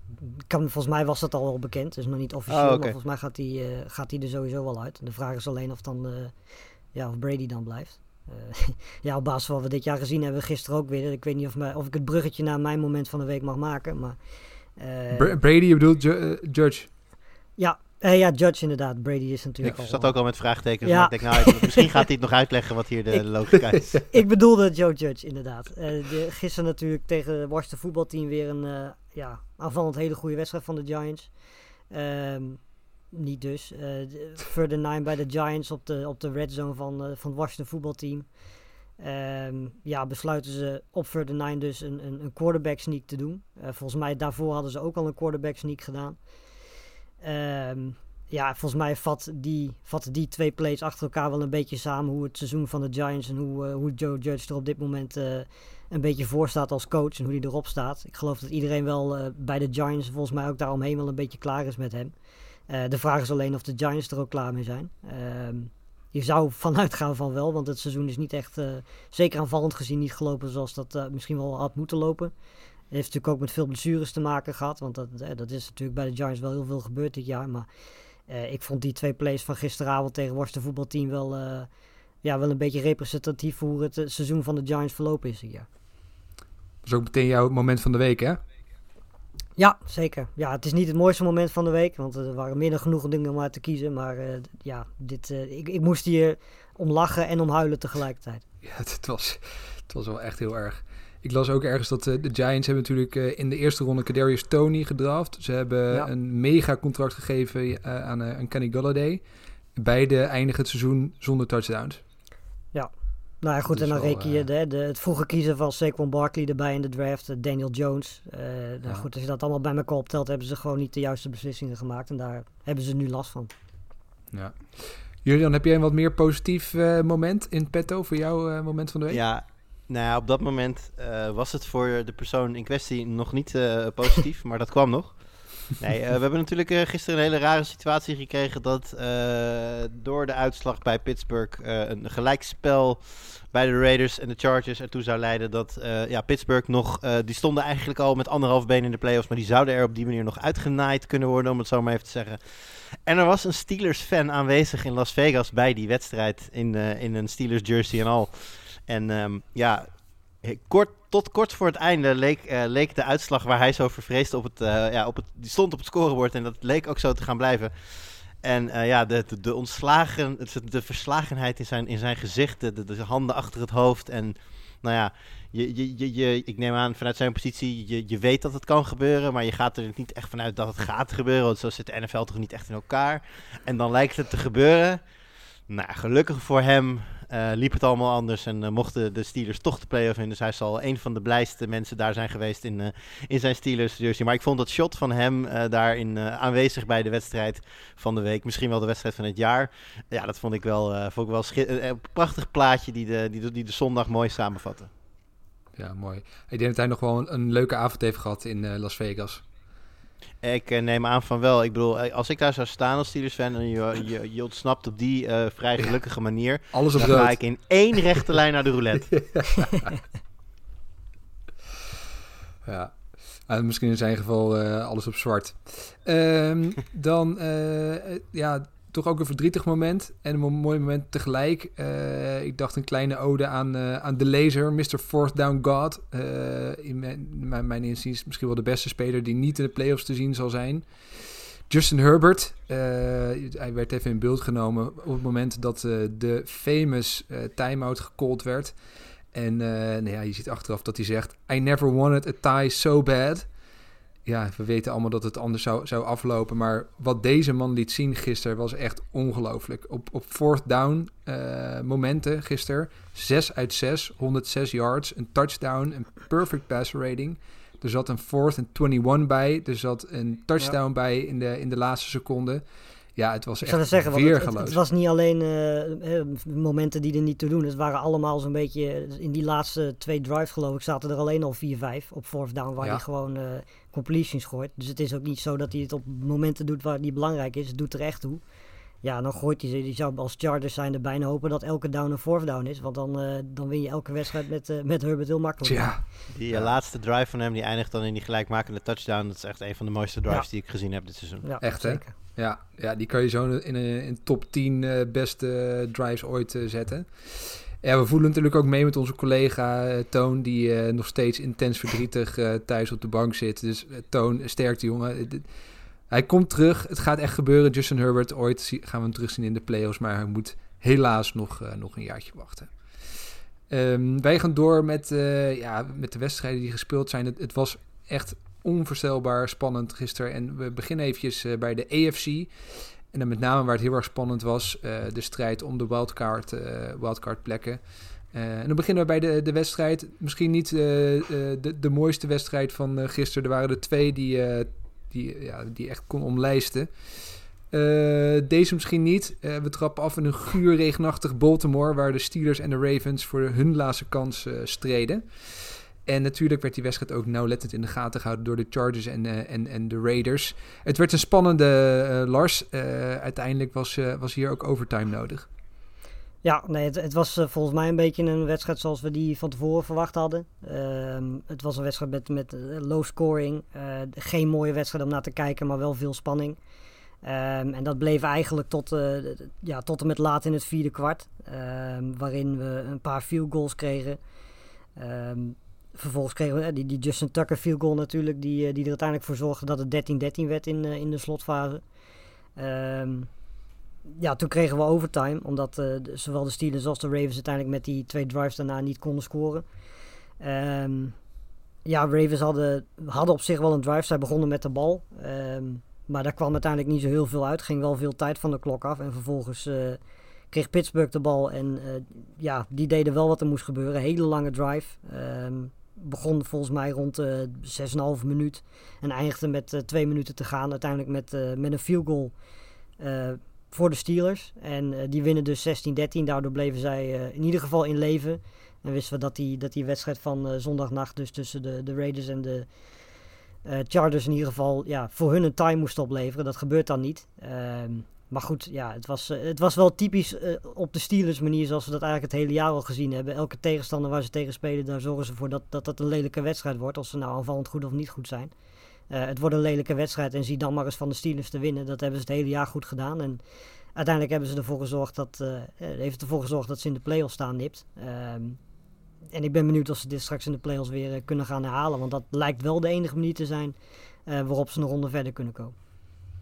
Kan, volgens mij was dat al wel bekend, dus nog niet officieel, oh, okay. maar volgens mij gaat hij gaat er sowieso wel uit. De vraag is alleen of, dan, ja, of Brady dan blijft. ja, op basis van wat we dit jaar gezien hebben, gisteren ook weer. Ik weet niet of, mij, of ik het bruggetje naar mijn moment van de week mag maken, maar... Uh, Brady, je bedoelt uh, Judge? Ja, uh, ja, Judge inderdaad. Brady is natuurlijk Ik zat ook al met vraagtekens, ja. maar ik denk, nou, misschien gaat hij het nog uitleggen wat hier de ik, logica is. ik bedoelde Joe Judge, inderdaad. De, gisteren natuurlijk tegen het Washington voetbalteam weer een ja, aanvallend hele goede wedstrijd van de Giants. Um, niet dus. Uh, further nine bij de Giants op de, op de red zone van, uh, van het Washington voetbalteam. Um, ja, besluiten ze op Further Nine dus een, een, een quarterback sneak te doen. Uh, volgens mij daarvoor hadden ze ook al een quarterback sneak gedaan. Um, ja, volgens mij vat die, vatten die twee plays achter elkaar wel een beetje samen hoe het seizoen van de Giants en hoe, hoe Joe Judge er op dit moment een beetje voor staat als coach en hoe hij erop staat. Ik geloof dat iedereen wel bij de Giants volgens mij ook daaromheen wel een beetje klaar is met hem. De vraag is alleen of de Giants er ook klaar mee zijn. Ehm, je zou vanuit gaan van wel, want het seizoen is niet echt, uh, zeker aanvallend gezien, niet gelopen zoals dat uh, misschien wel had moeten lopen. Het heeft natuurlijk ook met veel blessures te maken gehad, want dat, dat is natuurlijk bij de Giants wel heel veel gebeurd dit jaar. Maar ik vond die twee plays van gisteravond tegen Washington voetbalteam wel, ja, wel een beetje representatief voor hoe het seizoen van de Giants verlopen is dit jaar. Dat is ook meteen jouw moment van de week, hè? Ja, zeker. Ja, het is niet het mooiste moment van de week, want er waren meer dan genoeg dingen om uit te kiezen. Maar uh, ja, dit, uh, ik, ik moest hier om lachen en om huilen tegelijkertijd. Ja, het, was, het was wel echt heel erg. Ik las ook ergens dat uh, de Giants hebben natuurlijk in de eerste ronde Kadarius Tony gedraft. Ze hebben ja. een mega contract gegeven aan, aan Kenny Galladay. Beide eindigen het seizoen zonder touchdowns. Nou ja, goed, en dan reken je de, de, het vroege kiezen van Saquon Barkley erbij in de draft, Daniel Jones. Uh, nou goed, als je dat allemaal bij elkaar optelt, hebben ze gewoon niet de juiste beslissingen gemaakt. En daar hebben ze nu last van. Ja. Julian, heb jij een wat meer positief uh, moment in petto voor jouw uh, moment van de week? Ja, nou ja, op dat moment was het voor de persoon in kwestie nog niet positief, maar dat kwam nog. Nee, we hebben natuurlijk gisteren een hele rare situatie gekregen dat door de uitslag bij Pittsburgh een gelijkspel bij de Raiders en de Chargers ertoe zou leiden dat ja, Pittsburgh nog... Die stonden eigenlijk al met anderhalf been in de playoffs... maar die zouden er op die manier nog uitgenaaid kunnen worden, om het zo maar even te zeggen. En er was een Steelers-fan aanwezig in Las Vegas bij die wedstrijd... in, in een Steelers-jersey en al. En um, ja, kort, tot kort voor het einde leek, leek de uitslag waar hij zo vervreesd op het... ja, op het die stond op het scorebord en dat leek ook zo te gaan blijven... En uh, ja, de, de, ontslagen, de verslagenheid in zijn, in zijn gezicht, de, de, handen achter het hoofd. En nou ja, je, je, je, ik neem aan vanuit zijn positie, je, je weet dat het kan gebeuren, maar je gaat er niet echt vanuit dat het gaat gebeuren. Want zo zit de NFL toch niet echt in elkaar. En dan lijkt het te gebeuren. Nou, gelukkig voor hem uh, liep het allemaal anders en uh, mochten de Steelers toch de play-off in. Dus hij zal een van de blijste mensen daar zijn geweest in, uh, in zijn Steelers jersey. Maar ik vond dat shot van hem daarin aanwezig bij de wedstrijd van de week. Misschien wel de wedstrijd van het jaar. Ja, dat vond ik wel, vond ik wel een prachtig plaatje die de, die, die de zondag mooi samenvatte. Ja, mooi. Ik denk dat hij nog wel een, een leuke avond heeft gehad in Las Vegas. Ik uh, neem aan van wel. Ik bedoel, eh, als ik daar zou staan als Steelers fan en je, je, je ontsnapt op die uh, vrij gelukkige manier, Alles op dan ga ik in één rechte lijn naar de roulette. ja. Uh, misschien in zijn geval alles op zwart. Um, dan, ja, toch ook een verdrietig moment en een mooi moment tegelijk. Uh, ik dacht een kleine ode aan, uh, aan de laser, Mr. Fourth Down God. Uh, in mijn, mijn, mijn inziens misschien wel de beste speler die niet in de playoffs te zien zal zijn. Justin Herbert, hij werd even in beeld genomen op het moment dat de famous timeout gecalled werd. En nou ja, je ziet achteraf dat hij zegt, I never wanted a tie so bad. Ja, we weten allemaal dat het anders zou, zou aflopen. Maar wat deze man liet zien gisteren was echt ongelooflijk. Op, op fourth down uh, momenten gisteren. 6 uit 6, 106 yards, een touchdown, een perfect pass rating. Er zat een fourth en 21 bij. Er zat een touchdown ja. bij in de, in de laatste seconde. Ja, het was echt zeggen, het, het, het, was niet alleen uh, momenten die er niet te doen. Het waren allemaal zo'n beetje... In die laatste twee drives geloof ik zaten er alleen al 4-5 op fourth down. Waar ja. hij gewoon uh, completions gooit. Dus het is ook niet zo dat hij het op momenten doet waar die belangrijk is. Het doet er echt toe. Ja, dan gooit hij ze. Die zou als Chargers zijn er bijna hopen dat elke down een fourth down is. Want dan, uh, dan win je elke wedstrijd met, uh, met Herbert heel makkelijk. Ja. Die laatste drive van hem die eindigt dan in die gelijkmakende touchdown. Dat is echt een van de mooiste drives ja. die ik gezien heb dit seizoen. Ja, echt zeker. Hè? Ja, ja, die kan je zo in een, in top 10 uh, beste drives ooit zetten. Ja, we voelen natuurlijk ook mee met onze collega uh, Toon, die uh, nog steeds intens verdrietig uh, thuis op de bank zit. Dus Toon, sterkte jongen. Hij komt terug. Het gaat echt gebeuren. Justin Herbert, ooit gaan we hem terugzien in de playoffs. Maar hij moet helaas nog, nog een jaartje wachten. Um, wij gaan door met, ja, met de wedstrijden die gespeeld zijn. Het, het, was echt onvoorstelbaar spannend gisteren. En we beginnen eventjes bij de AFC. En dan met name waar het heel erg spannend was, uh, de strijd om de wildcard, uh, wildcard plekken. Uh, en dan beginnen we bij de, de wedstrijd. Misschien niet de, de mooiste wedstrijd van gisteren. Er waren er twee die, die, ja, die echt kon omlijsten. deze misschien niet. we trappen af in een guur regenachtig Baltimore... waar de Steelers en de Ravens voor hun laatste kans streden. En natuurlijk werd die wedstrijd ook nauwlettend in de gaten gehouden door de Chargers en, uh, en, en de Raiders. Het werd een spannende uh, Lars. Uh, uiteindelijk was, was hier ook overtime nodig. Ja, nee, het, het was volgens mij een beetje een wedstrijd zoals we die van tevoren verwacht hadden. Ehm, het was een wedstrijd met, met low scoring. geen mooie wedstrijd om naar te kijken, maar wel veel spanning. Um, en dat bleef eigenlijk tot, ja, tot en met laat in het vierde kwart. Um, waarin we een paar field goals kregen. Um, vervolgens kregen we die, die Justin Tucker field goal natuurlijk, die, die er uiteindelijk voor zorgde dat het 13-13 werd in, in de slotfase. Um, ja, toen kregen we overtime, omdat de, zowel de Steelers als de Ravens uiteindelijk met die twee drives daarna niet konden scoren. Um, ja, Ravens hadden, hadden op zich wel een drive, zij begonnen met de bal. Um, maar daar kwam uiteindelijk niet zo heel veel uit, ging wel veel tijd van de klok af. En vervolgens kreeg Pittsburgh de bal en ja, die deden wel wat er moest gebeuren. Hele lange drive. Begon volgens mij rond de uh, 6,5 minuut. En eindigde met uh, twee minuten te gaan. Uiteindelijk met, uh, met een field goal voor de Steelers. En die winnen dus 16-13. Daardoor bleven zij in ieder geval in leven. En wisten we dat die, dat die wedstrijd van zondagnacht dus tussen de, de Raiders en de Chargers in ieder geval ja, voor hun een time moest opleveren. Dat gebeurt dan niet. Ehm, maar goed, ja, het was, het was wel typisch uh, op de Steelers manier zoals we dat eigenlijk het hele jaar al gezien hebben. Elke tegenstander waar ze tegen spelen, daar zorgen ze voor dat dat, dat een lelijke wedstrijd wordt. Of ze nou aanvallend goed of niet goed zijn. Uh, het wordt een lelijke wedstrijd en zie dan maar eens van de Steelers te winnen. Dat hebben ze het hele jaar goed gedaan. En uiteindelijk hebben ze ervoor gezorgd dat, heeft ervoor gezorgd dat ze in de playoffs staan nipt. Um, en ik ben benieuwd of ze dit straks in de playoffs weer kunnen gaan herhalen. Want dat lijkt wel de enige manier te zijn waarop ze een ronde verder kunnen komen.